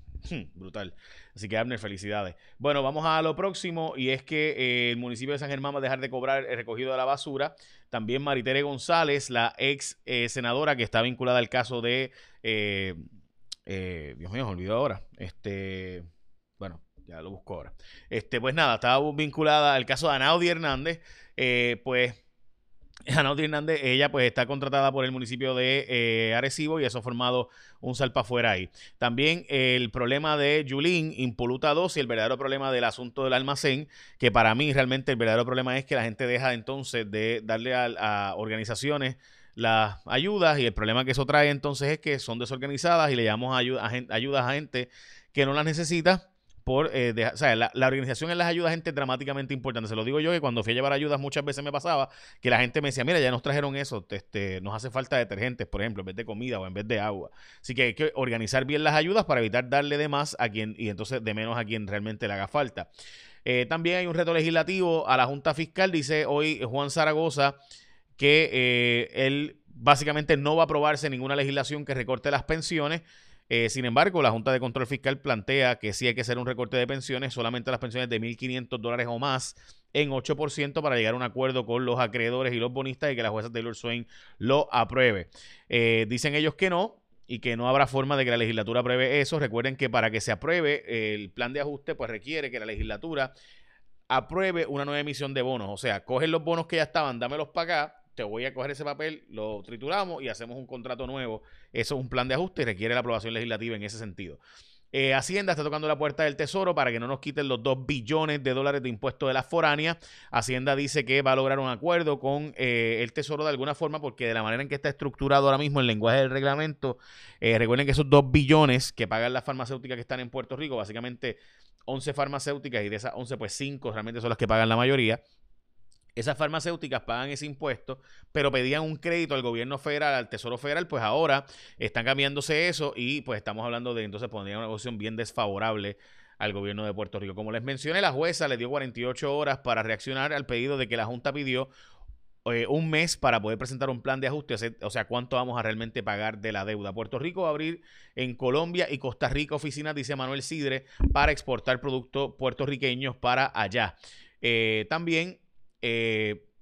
Hmm, brutal. Así que Abner, felicidades. Bueno, vamos a lo próximo y es que eh, el municipio de San Germán va a dejar de cobrar el recogido de la basura. También Maritere González, la ex eh, senadora que está vinculada al caso de... Dios mío, olvidó ahora. Este, lo busco ahora. Este, pues nada, estaba vinculada al caso de Anaudi Hernández. Eh, pues Anaudi Hernández, ella pues está contratada por el municipio de eh, Arecibo y eso ha formado un salpa afuera ahí. También el problema de Yulín, Impoluta 2 y el verdadero problema del asunto del almacén, que para mí realmente el verdadero problema es que la gente deja entonces de darle a, organizaciones las ayudas y el problema que eso trae entonces es que son desorganizadas y le llamamos ayuda, ayudas a gente que no las necesita por eh, o sea, la, organización en las ayudas gente dramáticamente importante. Se lo digo yo que cuando fui a llevar ayudas muchas veces me pasaba que la gente me decía, mira, ya nos trajeron eso, este, nos hace falta detergentes, por ejemplo, en vez de comida o en vez de agua. Así que hay que organizar bien las ayudas para evitar darle de más a quien y entonces de menos a quien realmente le haga falta. Eh, también hay un reto legislativo a la Junta Fiscal, dice hoy Juan Zaragoza que eh, él básicamente no va a aprobarse ninguna legislación que recorte las pensiones. Eh, sin embargo, la Junta de Control Fiscal plantea que sí hay que hacer un recorte de pensiones, solamente las pensiones de 1.500 dólares o más en 8% para llegar a un acuerdo con los acreedores y los bonistas y que la jueza Taylor Swain lo apruebe. Eh, dicen ellos que no, y que no habrá forma de que la legislatura apruebe eso. Recuerden que para que se apruebe el plan de ajuste, pues requiere que la legislatura apruebe una nueva emisión de bonos. O sea, cogen los bonos que ya estaban, dámelos para acá, te voy a coger ese papel, lo trituramos y hacemos un contrato nuevo. Eso es un plan de ajuste y requiere la aprobación legislativa en ese sentido. Eh, Hacienda está tocando la puerta del Tesoro para que no nos quiten los 2 billones de dólares de impuestos de la foránea. Hacienda dice que va a lograr un acuerdo con eh, el Tesoro de alguna forma porque de la manera en que está estructurado ahora mismo el lenguaje del reglamento, eh, recuerden que esos 2 billones que pagan las farmacéuticas que están en Puerto Rico, básicamente 11 farmacéuticas y de esas 11 pues 5 realmente son las que pagan la mayoría. Esas farmacéuticas pagan ese impuesto, pero pedían un crédito al gobierno federal, al Tesoro Federal, pues ahora están cambiándose eso y pues estamos hablando de entonces pondría una posición bien desfavorable al gobierno de Puerto Rico. Como les mencioné, la jueza le dio 48 horas para reaccionar al pedido de que la Junta pidió eh, un mes para poder presentar un plan de ajuste, o sea, cuánto vamos a realmente pagar de la deuda. Puerto Rico va a abrir en Colombia y Costa Rica oficinas, dice Manuel Sidre, para exportar productos puertorriqueños para allá. Eh, también